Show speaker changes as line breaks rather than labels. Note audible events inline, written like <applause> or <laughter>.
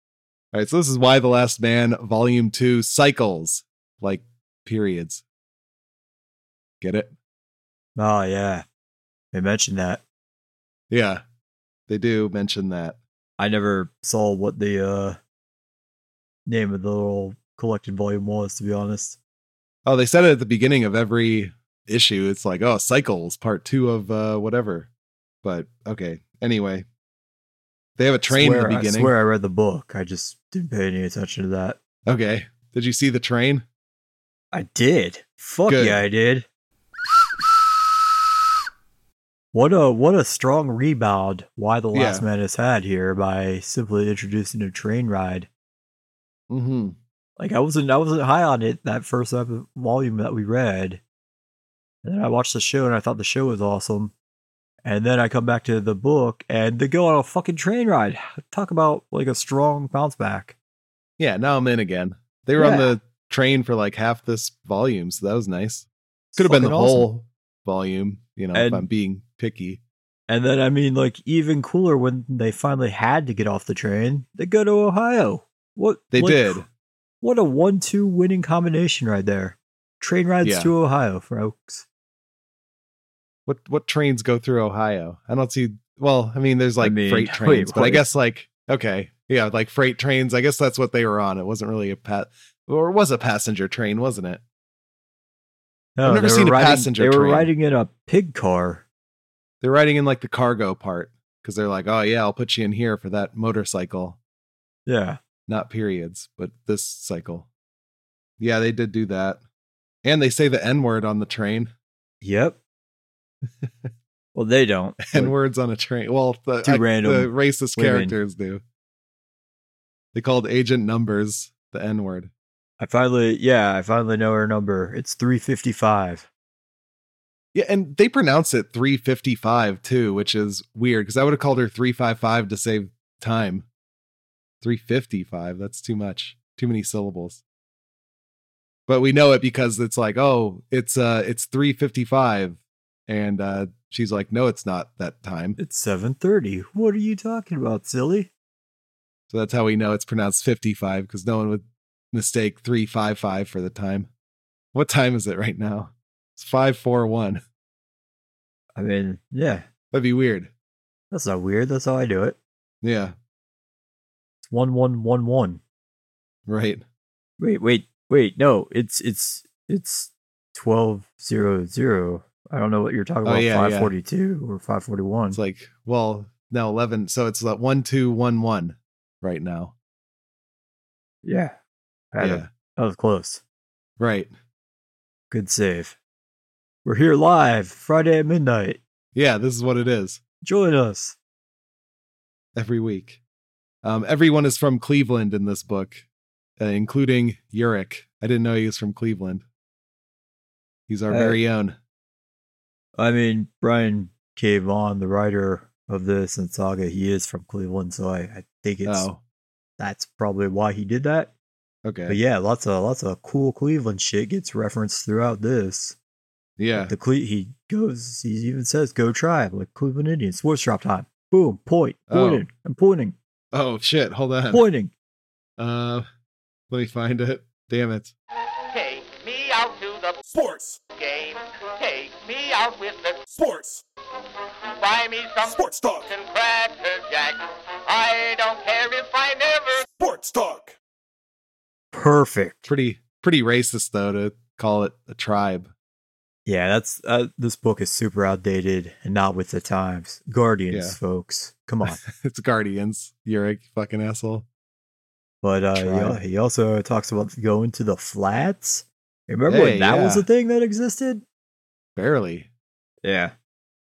right, so this is why the last man, volume two, cycles like periods. Get it?
Oh yeah, they mentioned that.
Yeah, they do mention that.
I never saw what the uh name of the little collected volume was. To be honest,
Oh, they said it at the beginning of every issue. It's like, oh, cycles part two of uh, whatever. But okay, anyway, they have a train
Swear-
in the beginning.
I swear I read the book. I just didn't pay any attention to that.
Okay, did you see the train?
I did. Fuck
Good.
yeah, I did. What a what a strong rebound! Why the last
Yeah.
man has had here by simply introducing a train ride.
Mm-hmm.
Like I wasn't I wasn't high on it that first epi- volume that we read. And then I watched the show and I thought the show was awesome. And then I come back to the book and they go on a fucking train ride. <sighs> Talk about like a strong bounce back.
Yeah, now I'm in again. They were on
Yeah.
the train for like half this volume, so that was nice.
It's
could have been the
fucking awesome.
whole volume you know if
And-
i'm being picky
And then I mean like even cooler when they finally had to get off the train, they go to Ohio. What
they
what-
did
What a one-two winning combination right there. Train rides
Yeah.
to Ohio, folks.
what what trains go through ohio i don't see well i mean there's
I
like
mean,
freight
<laughs> wait,
trains but i
wait.
guess like okay yeah like freight trains i guess that's what they were on it wasn't really a pat or it was a passenger train wasn't it
No,
never
they were
seen a
riding-
passenger
They were
train.
riding in a pig car.
they're riding in like the cargo part because they're like oh yeah i'll put you in here for that motorcycle
Yeah.
not periods but this cycle yeah they did do that and they say the n word on the train
Yep. well, they don't. <laughs>
N
but
words on a train. Well, the,
Two
I-
random
the racist
women.
characters do. They called agent numbers the N word.
I finally, yeah, I finally know her number. It's 355.
Yeah, and they pronounce it 355 too, which is weird because I would have called her 355 to save time. 355, that's too much. Too many syllables. But we know it because it's like, oh, it's uh it's 355. And uh she's like, no, it's not that time.
It's 730. What are you talking about, silly?
So that's how we know it's pronounced 55 because no one would mistake 355 for the time. What time is it right now? It's 541.
I mean, yeah,
That'd be weird.
that's not weird. That's how I do it.
Yeah,
It's 1111.
right.
Wait, wait, wait. No, it's, it's, it's 1200. I don't know what you're talking
Oh,
about.
yeah, yeah.
542 or 541.
It's like, well, no, 11. So it's like 1211 right now.
yeah. Had it.
Yeah,
That was close.
right.
Good save. We're here live Friday at midnight.
Yeah, this is what it is
Join us.
every week. Um, everyone is from Cleveland in this book, uh, including Yurik. I didn't know he was from Cleveland. He's our
Hey.
very own.
I mean, Brian K. Vaughn, the writer of this and Saga, he is from Cleveland, so I, I think it's
Oh,
that's probably why he did that.
okay.
But yeah, lots of lots of cool Cleveland shit gets referenced throughout this.
yeah.
The Cle- he goes, he even says, "Go tribe," like Cleveland Indians. Sports drop time. Boom, point,
Oh.
pointing, I'm
<laughs>
pointing,
Oh shit, hold on.
pointing.
Uh let me find it. Damn it.
Take me out to the
Sports.
game. Take me out with the.
Sports.
Buy me some
Sports talk.
and cracker jack. I don't care if I never
Sports talk.
Perfect.
Pretty pretty racist though to call it a tribe. <laughs>
Yeah, that's uh, this book is super outdated and not with the times. Guardians,
Yeah.
folks, come on.
it's Guardians. Yurik, fucking asshole.
But uh, he,
Try.
al- he also talks about going to the flats. Remember when
Hey,
that was
yeah.
a thing that existed?
Barely.
Yeah.